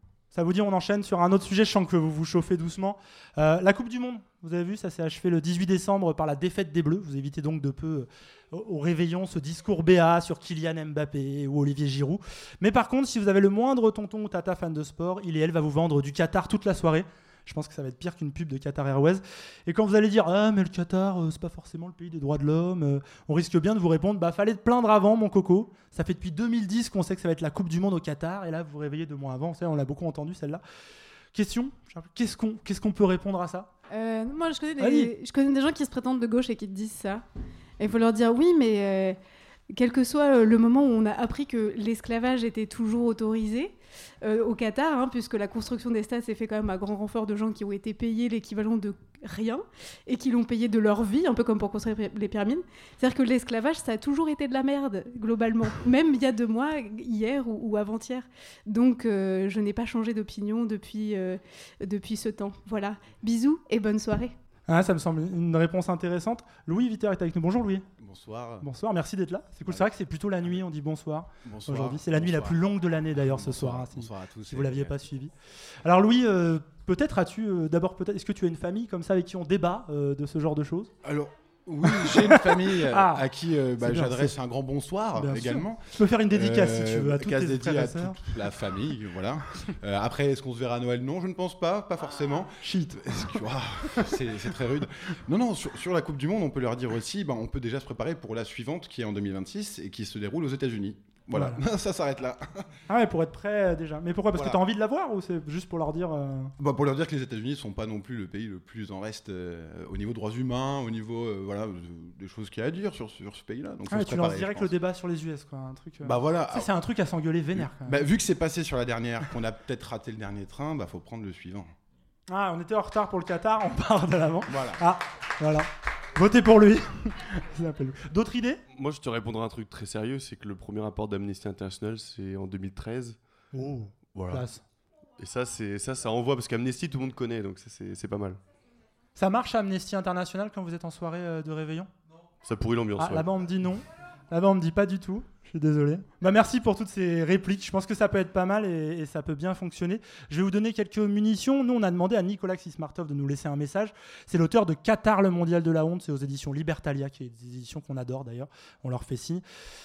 Ça vous dit, on enchaîne sur un autre sujet. Je sens que vous vous chauffez doucement. Euh, la Coupe du Monde, vous avez vu, ça s'est achevé le 18 décembre par la défaite des Bleus. Vous évitez donc de peu euh, au réveillon ce discours BA sur Kylian Mbappé ou Olivier Giroud. Mais par contre, si vous avez le moindre tonton ou tata fan de sport, il et elle va vous vendre du Qatar toute la soirée. Je pense que ça va être pire qu'une pub de Qatar Airways. Et quand vous allez dire Ah, mais le Qatar, euh, c'est pas forcément le pays des droits de l'homme, euh, on risque bien de vous répondre Bah, fallait te plaindre avant, mon coco. Ça fait depuis 2010 qu'on sait que ça va être la Coupe du Monde au Qatar. Et là, vous vous réveillez deux mois avant. on l'a beaucoup entendu celle-là. Question Qu'est-ce qu'on qu'est-ce qu'on peut répondre à ça? Euh, Moi, je connais, des, je connais des gens qui se prétendent de gauche et qui te disent ça. Et il faut leur dire Oui, mais quel que soit le moment où on a appris que l'esclavage était toujours autorisé, euh, au Qatar, hein, puisque la construction des stades s'est fait quand même à grand renfort de gens qui ont été payés l'équivalent de rien et qui l'ont payé de leur vie, un peu comme pour construire les pyramides. C'est-à-dire que l'esclavage, ça a toujours été de la merde, globalement, même il y a deux mois, hier ou, avant-hier. Donc, euh, je n'ai pas changé d'opinion depuis, euh, depuis ce temps. Voilà. Bisous et bonne soirée. Ah, ça me semble une réponse intéressante. Louis Viter est avec nous. Bonjour Louis. Bonsoir. Bonsoir, merci d'être là. C'est cool. C'est vrai que c'est plutôt la nuit, on dit bonsoir. Aujourd'hui, c'est la nuit la plus longue de l'année d'ailleurs ce soir. Hein, bonsoir à tous. Si vous l'aviez pas suivi. Alors Louis, euh, peut-être as-tu euh, d'abord peut-être est-ce que tu as une famille comme ça avec qui on débat euh, de ce genre de choses? Alors oui, j'ai une famille euh, ah, à qui euh, bah, j'adresse un grand bonsoir également. Tu peux faire une dédicace si tu veux à toutes tes frères à toute la famille, voilà. Euh, après, est-ce qu'on se verra à Noël? Non, je ne pense pas, pas forcément. shit. c'est très rude. Non, non, sur, la Coupe du Monde, on peut leur dire aussi, bah, on peut déjà se préparer pour la suivante qui est en 2026 et qui se déroule aux États-Unis. Voilà, ça s'arrête là. ah ouais, pour être prêt euh, déjà. Mais pourquoi? Parce que tu as envie de la voir ou c'est juste pour leur dire. Euh, bah, pour leur dire que les États-Unis ne sont pas non plus le pays le plus en reste euh, au niveau droits humains, au niveau voilà, des choses qu'il y a à dire sur, sur ce pays-là. Donc ah, tu lances direct le débat sur les US, quoi. Un truc, bah voilà. c'est un truc à s'engueuler vénère. Bah, vu que c'est passé sur la dernière, qu'on a peut-être raté le dernier train, bah faut prendre le suivant. Ah, on était en retard pour le Qatar, on part de l'avant. Voilà. Ah, voilà. Votez pour lui. D'autres idées? Moi, je te répondrai un truc très sérieux c'est que le premier rapport d'Amnesty International, c'est en 2013. Oh, voilà. Et ça, ça, ça envoie parce qu'Amnesty, tout le monde connaît, donc c'est pas mal. Ça marche à Amnesty International quand vous êtes en soirée euh, de réveillon? Ça pourrit l'ambiance. Ah, ouais. Là-bas, on me dit non. Là-bas, on me dit pas du tout. Je suis désolé. Bah, merci pour toutes ces répliques. Je pense que ça peut être pas mal et, et ça peut bien fonctionner. Je vais vous donner quelques munitions. Nous, on a demandé à Nicolas Xismartov de nous laisser un message. C'est l'auteur de Qatar, le mondial de la honte. C'est aux éditions Libertalia, qui est des éditions qu'on adore d'ailleurs. On leur fait signe.